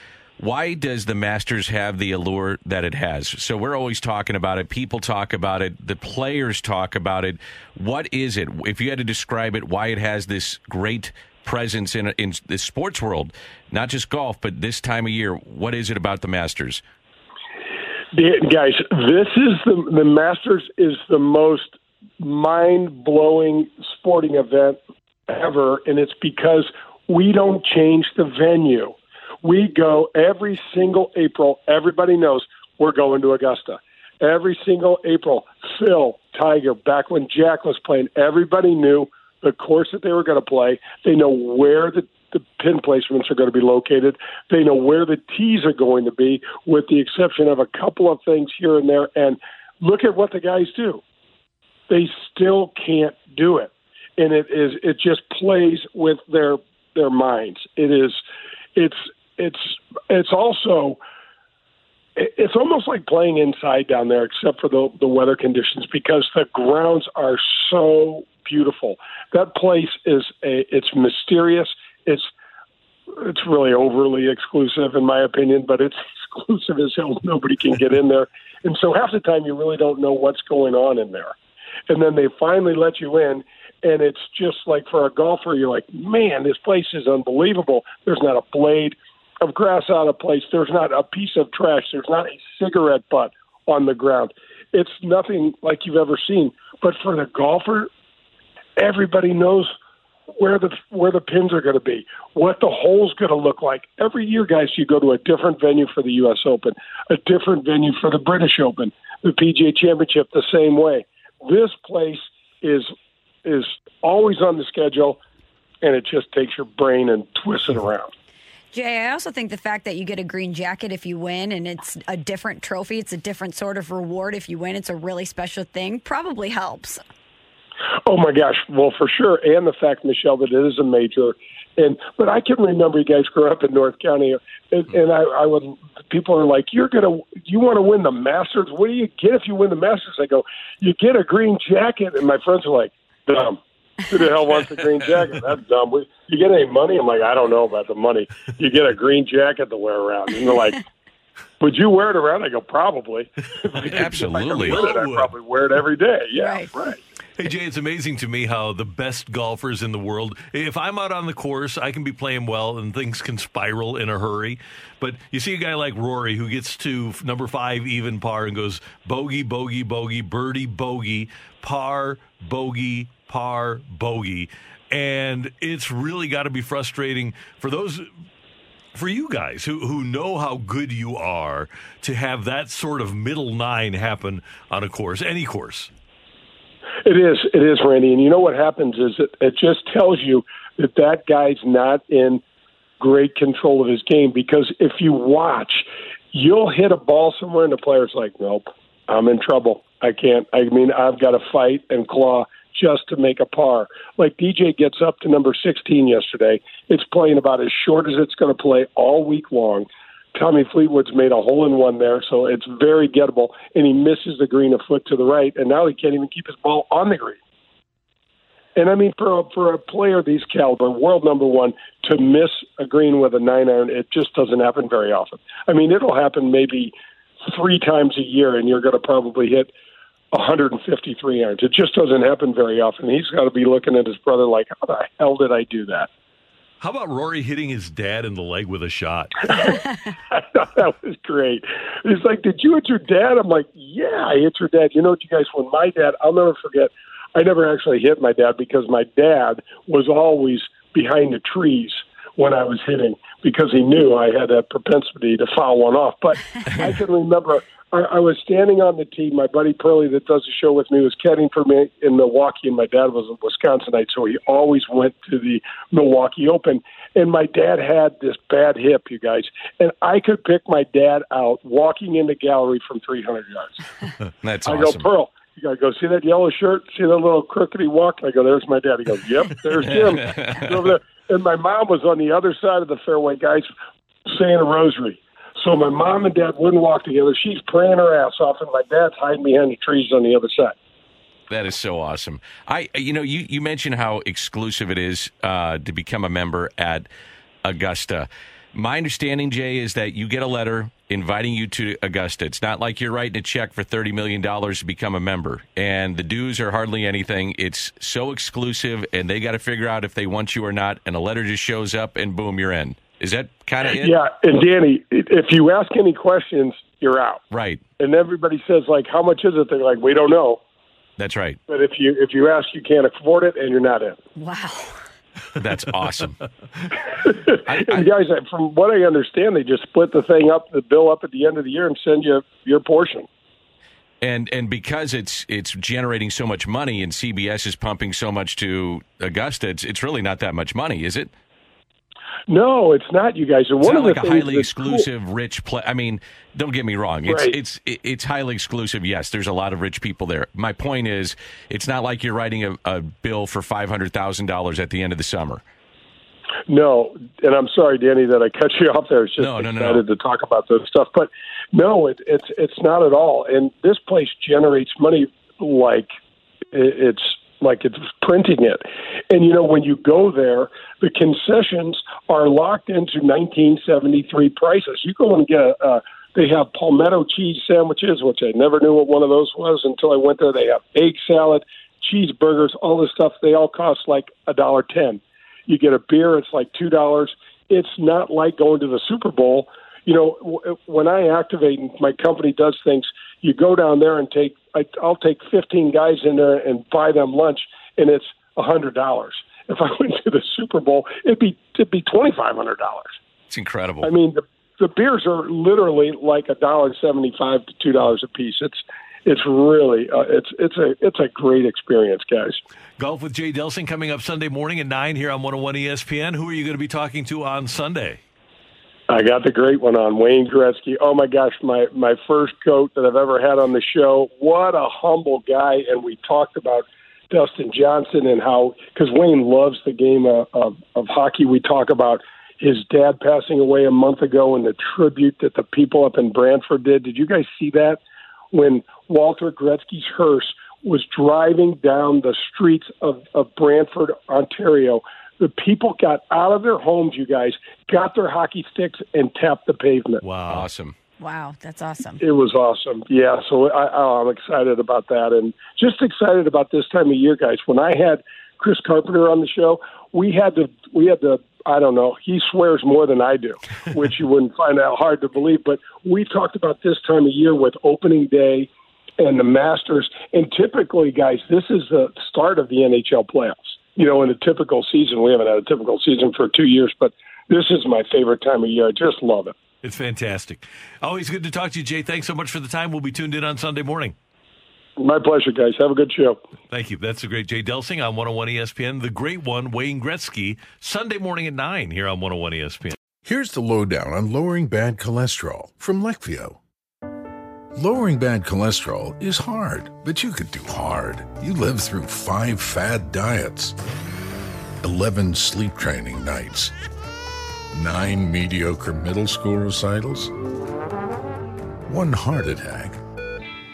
why does the Masters have the allure that it has? So we're always talking about it. People talk about it. The players talk about it. What is it? If you had to describe it, why it has this great presence in in the sports world, not just golf, but this time of year, what is it about the Masters? Guys, this is the the Masters is the most mind blowing sporting event ever, and it's because we don't change the venue. We go every single April. Everybody knows we're going to Augusta. Every single April, Phil, Tiger, back when Jack was playing, everybody knew the course that they were going to play. They know where the, the pin placements are going to be located. They know where the tees are going to be, with the exception of a couple of things here and there. And look at what the guys do. They still can't do it. And it is it just plays with their their minds. It is it's it's it's also it's almost like playing inside down there, except for the the weather conditions, because the grounds are so beautiful. That place is a it's mysterious. It's it's really overly exclusive in my opinion, but it's exclusive as hell. Nobody can get in there, and so half the time you really don't know what's going on in there. And then they finally let you in, and it's just like for a golfer, you're like, man, this place is unbelievable. There's not a blade of grass out of place. There's not a piece of trash. There's not a cigarette butt on the ground. It's nothing like you've ever seen. But for the golfer, everybody knows where the where the pins are going to be, what the hole's going to look like. Every year, guys, you go to a different venue for the U.S. Open, a different venue for the British Open, the PGA Championship, the same way. This place is is always on the schedule, and it just takes your brain and twists it around. Jay, I also think the fact that you get a green jacket if you win and it's a different trophy, it's a different sort of reward if you win, it's a really special thing, probably helps. Oh my gosh, well for sure, and the fact, Michelle, that it is a major, and but I can remember you guys grew up in North County, and, and I, I would. People are like, "You're gonna, you want to win the Masters? What do you get if you win the Masters?" I go, "You get a green jacket," and my friends are like, "Dumb." Who the hell wants a green jacket? That's dumb. We, you get any money? I'm like, I don't know about the money. You get a green jacket to wear around. And they're like, would you wear it around? I go, probably. Absolutely. I it, I'd probably wear it every day. Yeah, Right. right. Hey Jay, it's amazing to me how the best golfers in the world, if I'm out on the course, I can be playing well and things can spiral in a hurry. But you see a guy like Rory who gets to number five even par and goes bogey, bogey, bogey, birdie, bogey, par, bogey, par, bogey. And it's really got to be frustrating for those for you guys who, who know how good you are to have that sort of middle nine happen on a course, any course. It is. It is, Randy. And you know what happens is it, it just tells you that that guy's not in great control of his game because if you watch, you'll hit a ball somewhere and the player's like, nope, I'm in trouble. I can't. I mean, I've got to fight and claw just to make a par. Like DJ gets up to number 16 yesterday. It's playing about as short as it's going to play all week long. Tommy Fleetwood's made a hole in one there, so it's very gettable, and he misses the green a foot to the right, and now he can't even keep his ball on the green. And I mean, for a, for a player of these caliber, world number one, to miss a green with a nine iron, it just doesn't happen very often. I mean, it'll happen maybe three times a year, and you're going to probably hit 153 yards. It just doesn't happen very often. He's got to be looking at his brother like, how the hell did I do that? How about Rory hitting his dad in the leg with a shot? I thought that was great. He's like, "Did you hit your dad?" I'm like, "Yeah, I hit your dad." You know what, you guys? When my dad, I'll never forget. I never actually hit my dad because my dad was always behind the trees when I was hitting because he knew I had that propensity to foul one off. But I can remember I, I was standing on the tee. My buddy Pearlie, that does the show with me, was caddying for me in Milwaukee, and my dad was a Wisconsinite, so he always went to the Milwaukee Open. And my dad had this bad hip, you guys, and I could pick my dad out walking in the gallery from 300 yards. That's I awesome. go, Pearl. You gotta go see that yellow shirt, see that little crookedy walk. I go, there's my dad. He goes, yep, there's Jim over there. And my mom was on the other side of the fairway, guys, saying a rosary. So my mom and dad wouldn't walk together. She's praying her ass off, and my dad's hiding behind the trees on the other side. That is so awesome. I, you know, you, you mentioned how exclusive it is uh, to become a member at Augusta. My understanding, Jay, is that you get a letter inviting you to Augusta. It's not like you're writing a check for $30 million to become a member. And the dues are hardly anything. It's so exclusive, and they got to figure out if they want you or not. And a letter just shows up, and boom, you're in. Is that kind of it? Yeah, and Danny, if you ask any questions, you're out. Right. And everybody says like, "How much is it?" They're like, "We don't know." That's right. But if you if you ask, you can't afford it, and you're not in. Wow. That's awesome. I, And guys, from what I understand, they just split the thing up, the bill up at the end of the year, and send you your portion. and and because it's it's generating so much money and CBS is pumping so much to Augusta, it's it's really not that much money, is it? No, it's not, you guys. It's one not of like the a highly that's cool- exclusive rich play. I mean, don't get me wrong. It's Right. it's it's highly exclusive. Yes, there's a lot of rich people there. My point is, it's not like you're writing a, a bill for five hundred thousand dollars at the end of the summer. No, and I'm sorry, Danny, that I cut you off there. It's just No, no, excited no. to talk about this stuff, but no, it, it's it's not at all. And this place generates money like it's like it's printing it. And you know, when you go there, the concessions are locked into 1973 prices. You go and get a. Uh, they have palmetto cheese sandwiches, which I never knew what one of those was until I went there. They have egg salad, cheeseburgers, all this stuff. They all cost like a dollar ten. You get a beer, it's like two dollars. It's not like going to the Super Bowl. You know, w- when I activate and my company does things, you go down there and take. I, I'll take fifteen guys in there and buy them lunch, and it's a hundred dollars. If I went to the Super Bowl, it'd be it'd be twenty five hundred dollars. It's incredible. I mean, the the beers are literally like a dollar seventy five to two dollars a piece. It's it's really uh, it's it's a it's a great experience, guys. Golf with Jay Delsing coming up Sunday morning at nine here on 101 ESPN. Who are you going to be talking to on Sunday? I got the great one on Wayne Gretzky. Oh my gosh, my my first goat that I've ever had on the show. What a humble guy, and we talked about Dustin Johnson and how because Wayne loves the game of, of, of hockey. We talk about his dad passing away a month ago and the tribute that the people up in Brantford did. Did you guys see that when Walter Gretzky's hearse was driving down the streets of, of Brantford, Ontario? The people got out of their homes, you guys, got their hockey sticks and tapped the pavement. Wow. awesome. Wow, that's awesome. It was awesome. Yeah, so I, I'm excited about that, and just excited about this time of year, guys. When I had Chris Carpenter on the show, we had to we had to I don't know. He swears more than I do, which you wouldn't find out hard to believe. But we talked about this time of year with opening day and the Masters, and typically, guys, this is the start of the NHL playoffs. You know, in a typical season, we haven't had a typical season for two years, but this is my favorite time of year. I just love it. It's fantastic. Always good to talk to you, Jay. Thanks so much for the time. We'll be tuned in on Sunday morning. My pleasure, guys. Have a good show. Thank you. That's the great Jay Delsing on 101 ESPN. The great one, Wayne Gretzky, Sunday morning at 9 here on 101 ESPN. Here's the lowdown on lowering bad cholesterol from Leqvio. Lowering bad cholesterol is hard, but you could do hard. You lived through five fad diets, 11 sleep training nights, nine mediocre middle school recitals, one heart attack.